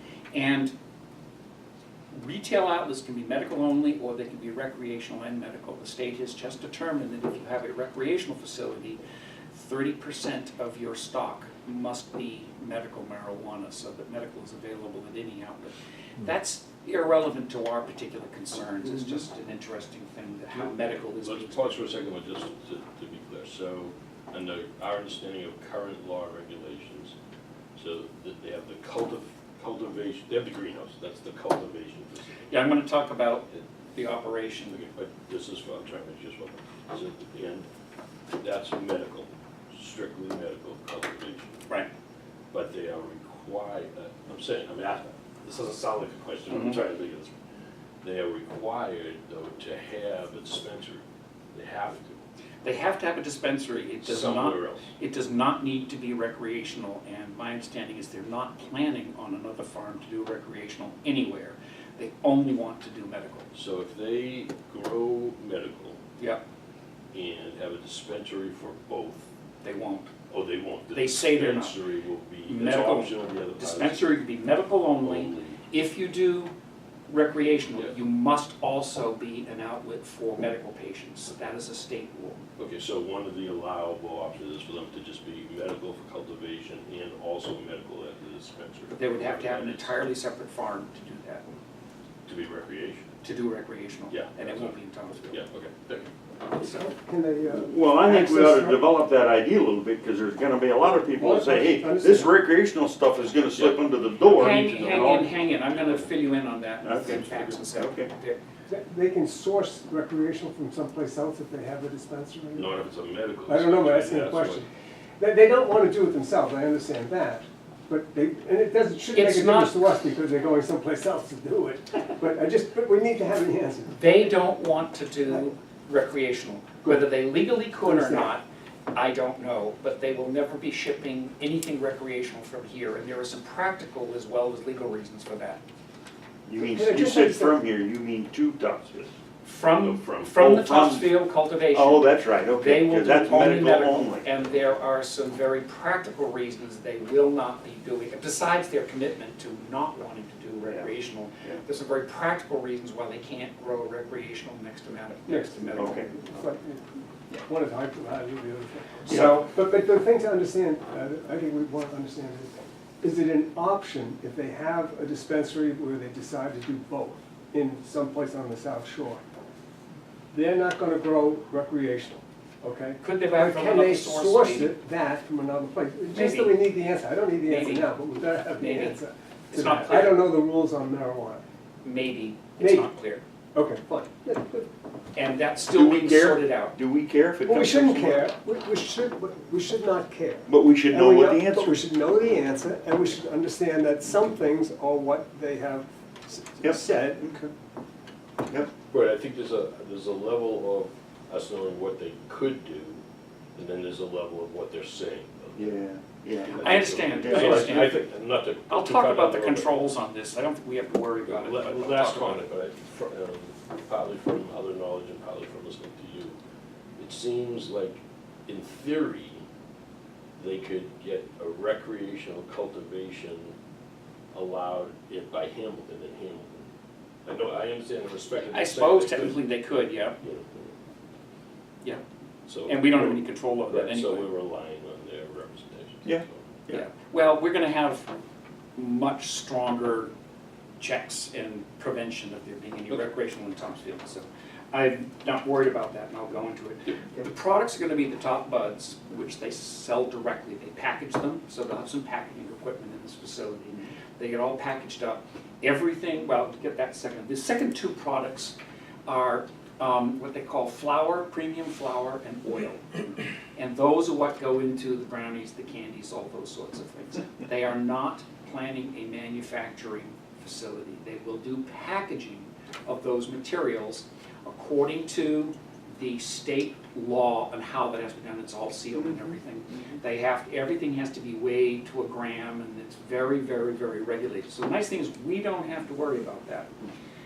And retail outlets can be medical only, or they can be recreational and medical. The state has just determined that if you have a recreational facility, thirty percent of your stock must be medical marijuana, so that medical is available at any outlet. That's irrelevant to our particular concerns, it's just an interesting thing, that how medical is being. Hmm. Let's pause for a second, but just to, to be clear, so, under our understanding of current law and regulations, so that they have the cultiv- cultivation, they have the greenhouse, that's the cultivation facility. Yeah, I'm gonna talk about the operation, Okay, But this is what I'm trying to just, what, is at the end, that's medical, strictly medical cultivation, right, but they are required, uh, I'm saying, I'm asking, this doesn't sound like a question, I'm Mhm. trying to think of this. They are required, though, to have a dispensary, they have to, they have to have a dispensary, it does not somewhere else. It does not need to be recreational, and my understanding is they're not planning on another farm to do recreational anywhere. They only want to do medical. So if they grow medical Yep. and have a dispensary for both, They won't. oh, they won't. the They say they're not. Dispensary will be, that's Medical optional, the other part is Dispensary could be medical only. only. If you do recreational, Yeah. you must also be an outlet for medical patients. That is a state rule. Okay, so one of the allowable options is for them to just be medical for cultivation and also medical at the dispensary. But they would have to have an That is entirely separate farm to do that, To be recreation, to do recreational. Yeah. And it won't be in Thomasville. yeah, okay, thank you. So, Can they, uh, Well, I think we ought Access, to right? develop that idea a little bit, because there's gonna be a lot of people that say, hey, this recreational stuff is gonna slip under the door. hang, and all." hang in, hang in. I'm gonna fill you in on that, Okay. and facts and stuff. Okay. Yeah. th- they can source recreational from someplace else if they have a dispensary? Not if it's a medical. I don't know, but dispensary, asking a that's what- question. They, they don't want to do it themselves, I understand that. But they, and it doesn't, shouldn't make It's a difference not- to us because they're going someplace else to do it. But I just, but we need to have an answer. They don't want to do recreational. Whether they legally could or not, I don't know, but they will never be shipping anything recreational from here. And there are some practical as well as legal reasons for that. You mean, you said from here, you mean to Topsfield. From, No, from- from the oh, from- Topsfield Oh, cultivation, that's right, they okay, will because do that's only medical medical. only. And there are some very practical reasons they will not be doing, besides their commitment to not wanting to do recreational. yeah. There's some very practical reasons why they can't grow recreational next to medical, next to medical. Okay. It's like, uh, One is hard to, how do the other thing? So, But, but the thing to understand, uh, I think we want to understand is, is it an option if they have a dispensary where they decide to do both in some place on the South Shore? They're not gonna grow recreational, okay? Could they buy But it from can they another source? source maybe? it, that from another place? It's Just that we need the answer, I don't need the answer Maybe. now, but we better have the Maybe. answer to It's not that. I clear. don't know the rules on marijuana. Maybe, it's Maybe. not clear. Okay, fine. Good, good. And that's Do still we being care? sorted out. Do we care if it comes? Well, we shouldn't from- care, we, we should, we should not care. But we should And know we what the But we answer is. should know the answer, and we should understand that some things are what they have s- Yep. said. Okay. Yep, Right, I think there's a, there's a level of us knowing what they could do, and then there's a level of what they're saying. yeah, yeah. I understand, I So understand. I think, not to. I'll to talk cut about on the a little bit. controls on this, I don't think we have to worry about it. but La- I'll Last talk about comment, but I- fr- um, partly from other knowledge and partly from listening to you, it seems like, in theory, they could get a recreational cultivation allowed in- by Hamilton in Hamilton. I know, I understand and respect it. it. I suppose technically they could, yeah, Yeah. So. and we don't have any control over that Right, so anyway. we're relying on their representation. Yeah. Yeah. Yeah, well, we're gonna have much stronger checks and prevention of there being any Okay. recreational in Thomasville, so I'm not worried about that, and I'll go into it. The products are gonna be the top buds, which they sell directly, they package them, so they'll have some packaging equipment in this facility. They get all packaged up, everything, well, to get that second, the second two products are um, what they call flour, premium flour, and oil. And those are what go into the brownies, the candies, all those sorts of things. They are not planning a manufacturing facility. They will do packaging of those materials according to the state law on how that has to be done. It's all sealed and everything. They have, everything has to be weighed to a gram, and it's very, very, very regulated. So the nice thing is, we don't have to worry about that.